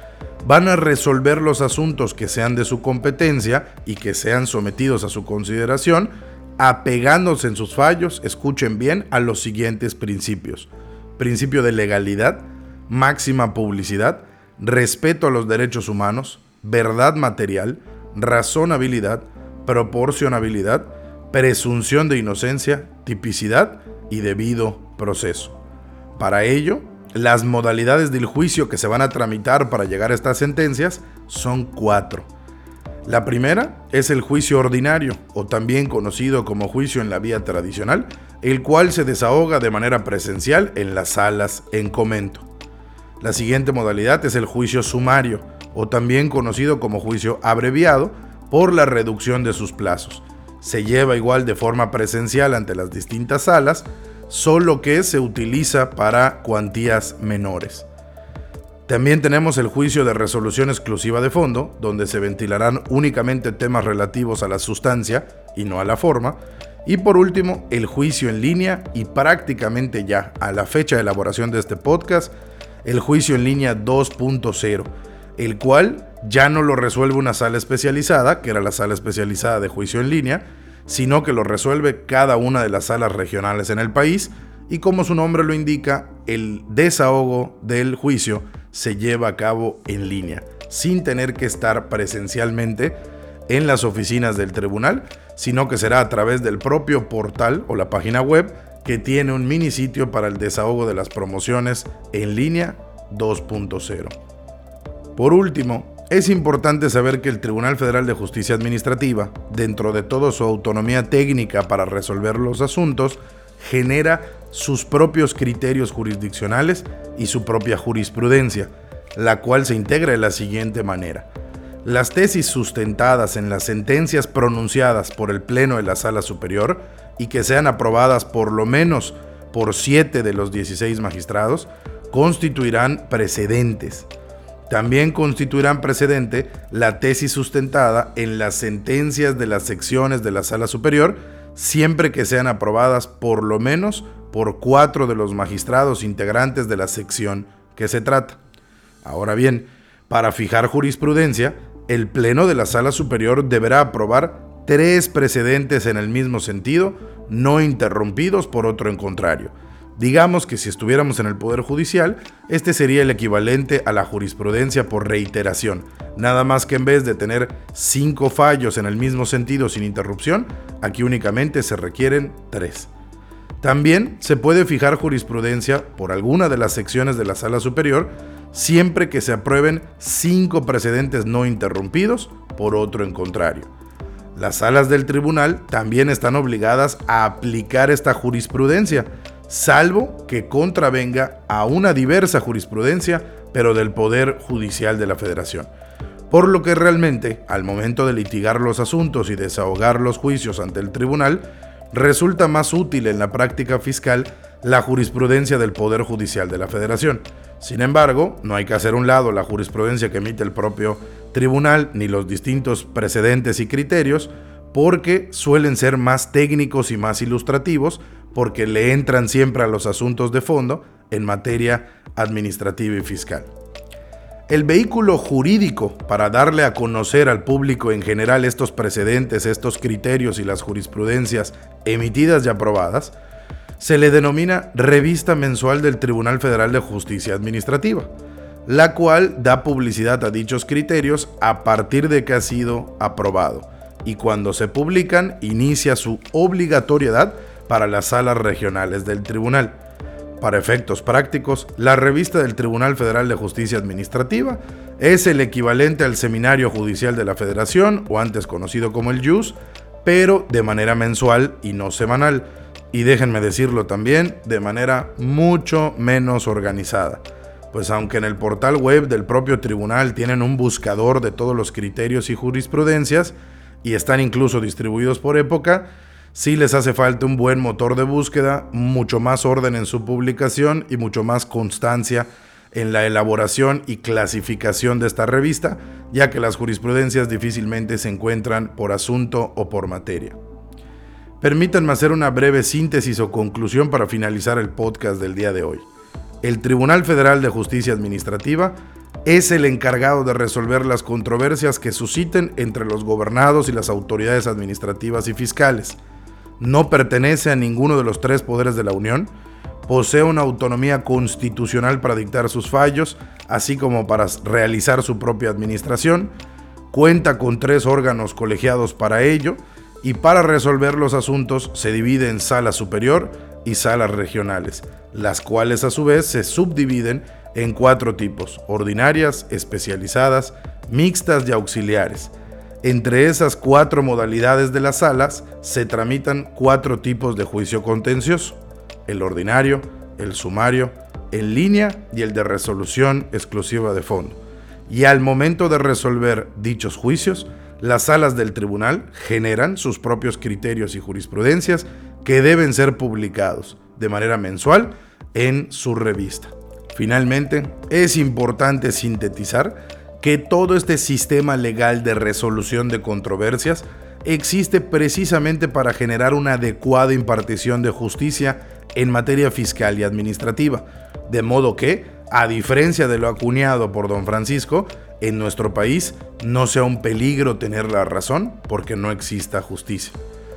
van a resolver los asuntos que sean de su competencia y que sean sometidos a su consideración apegándose en sus fallos, escuchen bien, a los siguientes principios. Principio de legalidad, máxima publicidad, respeto a los derechos humanos, verdad material, razonabilidad, proporcionabilidad, presunción de inocencia, tipicidad y debido proceso. Para ello, las modalidades del juicio que se van a tramitar para llegar a estas sentencias son cuatro. La primera es el juicio ordinario, o también conocido como juicio en la vía tradicional, el cual se desahoga de manera presencial en las salas en comento. La siguiente modalidad es el juicio sumario, o también conocido como juicio abreviado, por la reducción de sus plazos. Se lleva igual de forma presencial ante las distintas salas, solo que se utiliza para cuantías menores. También tenemos el juicio de resolución exclusiva de fondo, donde se ventilarán únicamente temas relativos a la sustancia y no a la forma. Y por último, el juicio en línea y prácticamente ya a la fecha de elaboración de este podcast, el juicio en línea 2.0, el cual ya no lo resuelve una sala especializada, que era la sala especializada de juicio en línea, sino que lo resuelve cada una de las salas regionales en el país y como su nombre lo indica, el desahogo del juicio se lleva a cabo en línea, sin tener que estar presencialmente en las oficinas del tribunal, sino que será a través del propio portal o la página web que tiene un mini sitio para el desahogo de las promociones en línea 2.0. Por último, es importante saber que el Tribunal Federal de Justicia Administrativa, dentro de toda su autonomía técnica para resolver los asuntos, genera sus propios criterios jurisdiccionales y su propia jurisprudencia, la cual se integra de la siguiente manera. Las tesis sustentadas en las sentencias pronunciadas por el Pleno de la Sala Superior y que sean aprobadas por lo menos por siete de los 16 magistrados constituirán precedentes. También constituirán precedente la tesis sustentada en las sentencias de las secciones de la Sala Superior siempre que sean aprobadas por lo menos por cuatro de los magistrados integrantes de la sección que se trata. Ahora bien, para fijar jurisprudencia, el Pleno de la Sala Superior deberá aprobar tres precedentes en el mismo sentido, no interrumpidos por otro en contrario. Digamos que si estuviéramos en el Poder Judicial, este sería el equivalente a la jurisprudencia por reiteración, nada más que en vez de tener cinco fallos en el mismo sentido sin interrupción, aquí únicamente se requieren tres. También se puede fijar jurisprudencia por alguna de las secciones de la sala superior siempre que se aprueben cinco precedentes no interrumpidos por otro en contrario. Las salas del tribunal también están obligadas a aplicar esta jurisprudencia, salvo que contravenga a una diversa jurisprudencia, pero del Poder Judicial de la Federación. Por lo que realmente, al momento de litigar los asuntos y desahogar los juicios ante el tribunal, resulta más útil en la práctica fiscal la jurisprudencia del Poder Judicial de la Federación. Sin embargo, no hay que hacer un lado la jurisprudencia que emite el propio tribunal ni los distintos precedentes y criterios, porque suelen ser más técnicos y más ilustrativos, porque le entran siempre a los asuntos de fondo en materia administrativa y fiscal. El vehículo jurídico para darle a conocer al público en general estos precedentes, estos criterios y las jurisprudencias emitidas y aprobadas, se le denomina Revista Mensual del Tribunal Federal de Justicia Administrativa, la cual da publicidad a dichos criterios a partir de que ha sido aprobado y cuando se publican inicia su obligatoriedad para las salas regionales del tribunal. Para efectos prácticos, la revista del Tribunal Federal de Justicia Administrativa es el equivalente al Seminario Judicial de la Federación, o antes conocido como el JUS, pero de manera mensual y no semanal, y déjenme decirlo también, de manera mucho menos organizada. Pues aunque en el portal web del propio tribunal tienen un buscador de todos los criterios y jurisprudencias, y están incluso distribuidos por época, sí les hace falta un buen motor de búsqueda, mucho más orden en su publicación y mucho más constancia en la elaboración y clasificación de esta revista, ya que las jurisprudencias difícilmente se encuentran por asunto o por materia. Permítanme hacer una breve síntesis o conclusión para finalizar el podcast del día de hoy. El Tribunal Federal de Justicia Administrativa es el encargado de resolver las controversias que susciten entre los gobernados y las autoridades administrativas y fiscales, no pertenece a ninguno de los tres poderes de la Unión, posee una autonomía constitucional para dictar sus fallos, así como para realizar su propia administración, cuenta con tres órganos colegiados para ello, y para resolver los asuntos se divide en sala superior y salas regionales, las cuales a su vez se subdividen en cuatro tipos, ordinarias, especializadas, mixtas y auxiliares. Entre esas cuatro modalidades de las salas se tramitan cuatro tipos de juicio contencioso, el ordinario, el sumario, en línea y el de resolución exclusiva de fondo. Y al momento de resolver dichos juicios, las salas del tribunal generan sus propios criterios y jurisprudencias que deben ser publicados de manera mensual en su revista. Finalmente, es importante sintetizar que todo este sistema legal de resolución de controversias existe precisamente para generar una adecuada impartición de justicia en materia fiscal y administrativa, de modo que, a diferencia de lo acuñado por don Francisco, en nuestro país no sea un peligro tener la razón porque no exista justicia.